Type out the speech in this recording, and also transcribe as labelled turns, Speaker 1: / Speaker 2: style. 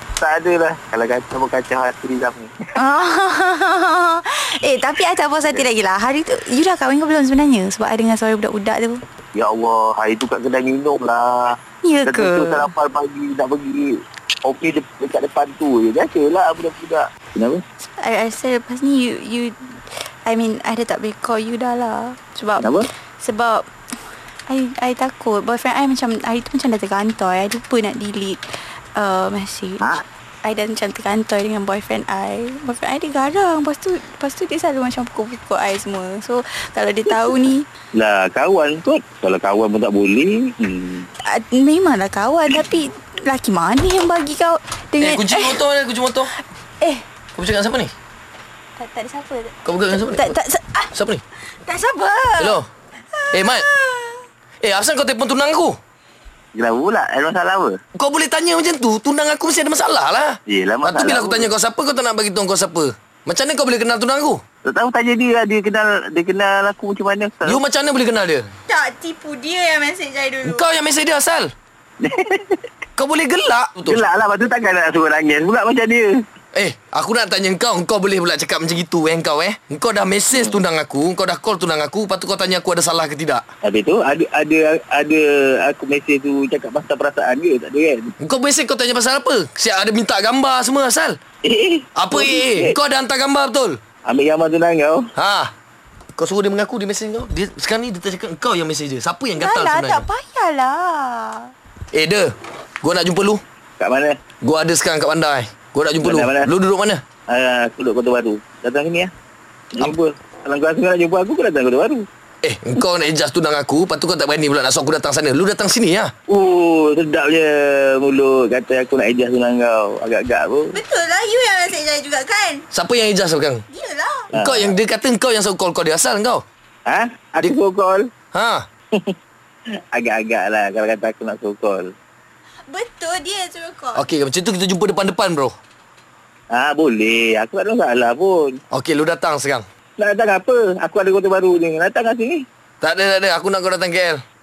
Speaker 1: Tak ada lah. Kalau kacau pun kacau hati Zam ni.
Speaker 2: Ah. eh, tapi I tak puas hati lagi lah. Hari tu, you dah kahwin ke belum sebenarnya? Sebab I dengar suara budak-budak tu.
Speaker 1: Ya Allah, hari tu kat kedai minum lah.
Speaker 2: Ya
Speaker 1: Dah
Speaker 2: ke?
Speaker 1: tutup sarapan pagi, nak pergi. Okey de- dekat depan tu je. Biasalah budak-budak. Kenapa?
Speaker 2: I, I rasa lepas ni you, you I mean, I dah tak boleh call you dah lah. Sebab
Speaker 1: Kenapa?
Speaker 2: Sebab I, I takut Boyfriend I macam Hari tu macam dah tergantoi I lupa nak delete uh, Message
Speaker 1: Ha?
Speaker 2: I dah macam tergantoi Dengan boyfriend I Boyfriend I dia garang Lepas tu Lepas tu dia selalu macam Pukul-pukul I semua So Kalau dia tahu ni
Speaker 1: Lah, kawan kot. Kalau kawan pun tak boleh. Hmm.
Speaker 2: uh, Memanglah kawan Tapi Laki mana yang bagi kau
Speaker 3: Eh,
Speaker 2: Dengan
Speaker 3: kunci motor ni, kunci motor.
Speaker 2: eh, eh
Speaker 3: Kau bercakap dengan siapa ni?
Speaker 2: tak, tak ada siapa
Speaker 3: Kau buka dengan siapa ni?
Speaker 2: Tak tak sa- ah,
Speaker 3: Siapa ni?
Speaker 2: tak siapa
Speaker 3: Hello. Eh, Mat. Eh, asal kau telefon tunang aku?
Speaker 1: Kenapa pula? Ada masalah apa?
Speaker 3: Kau boleh tanya macam tu, tunang aku mesti ada masalah lah.
Speaker 1: Yelah,
Speaker 3: Lepas tu
Speaker 1: masalah
Speaker 3: bila aku
Speaker 1: apa?
Speaker 3: tanya kau siapa, kau tak nak bagi tahu kau siapa. Macam mana kau boleh kenal tunang aku?
Speaker 1: Tak tahu tanya dia lah. Dia kenal, dia kenal aku macam mana. Tak
Speaker 3: You macam mana boleh kenal dia?
Speaker 2: Tak tipu dia yang message saya dulu
Speaker 3: Kau yang mesej dia asal. kau boleh gelak betul.
Speaker 1: Gelak lah. Lepas tu takkan nak suruh nangis pula macam dia.
Speaker 3: Eh, aku nak tanya kau, kau boleh pula cakap macam gitu eh kau eh. Kau dah mesej tunang aku, kau dah call tunang aku, lepas tu kau tanya aku ada salah ke tidak.
Speaker 1: Habis tu ada ada ada aku mesej tu cakap pasal perasaan dia tak ada kan.
Speaker 3: Kau mesej kau tanya pasal apa? Siap ada minta gambar semua asal.
Speaker 1: Eh,
Speaker 3: Apa eh? eh? Kau ada hantar gambar betul?
Speaker 1: Ambil gambar tu nang kau.
Speaker 3: Ha. Kau suruh dia mengaku dia mesej kau. Dia sekarang ni dia tak cakap kau yang mesej dia. Siapa yang gatal
Speaker 2: Alah
Speaker 3: sebenarnya?
Speaker 2: tak payahlah
Speaker 3: Eh, dia. Gua nak jumpa lu.
Speaker 1: Kat mana?
Speaker 3: Gua ada sekarang kat bandar eh. Gua nak jumpa
Speaker 1: Mana,
Speaker 3: lu.
Speaker 1: mana?
Speaker 3: Lu duduk mana?
Speaker 1: Ah, aku duduk Kota Baru. Datang sini ya. Jumpa. Kalau kau rasa kau nak jumpa aku, kau datang Kota Baru.
Speaker 3: Eh, kau nak adjust tunang aku, lepas tu kau tak berani pula nak suruh aku datang sana. Lu datang sini ya.
Speaker 1: Uh, sedap je mulut kata aku nak ejas tunang kau. Agak-agak pun.
Speaker 2: Betul lah You yang message saya juga kan
Speaker 3: Siapa yang adjust sekarang?
Speaker 2: Dia lah
Speaker 3: Kau yang dia kata kau yang suruh call kau dia asal kau.
Speaker 1: Ha? Aku suruh call.
Speaker 3: Ha.
Speaker 1: Agak-agak lah kalau kata aku nak suruh call.
Speaker 2: Betul dia suruh call
Speaker 3: Okey, macam tu kita jumpa depan-depan bro.
Speaker 1: Ha, boleh. Aku tak ada masalah pun.
Speaker 3: Okey, lu datang sekarang.
Speaker 1: Nak datang apa? Aku ada Kota Baru ni. Datang kat sini.
Speaker 3: Tak ada, tak ada. Aku nak kau datang KL.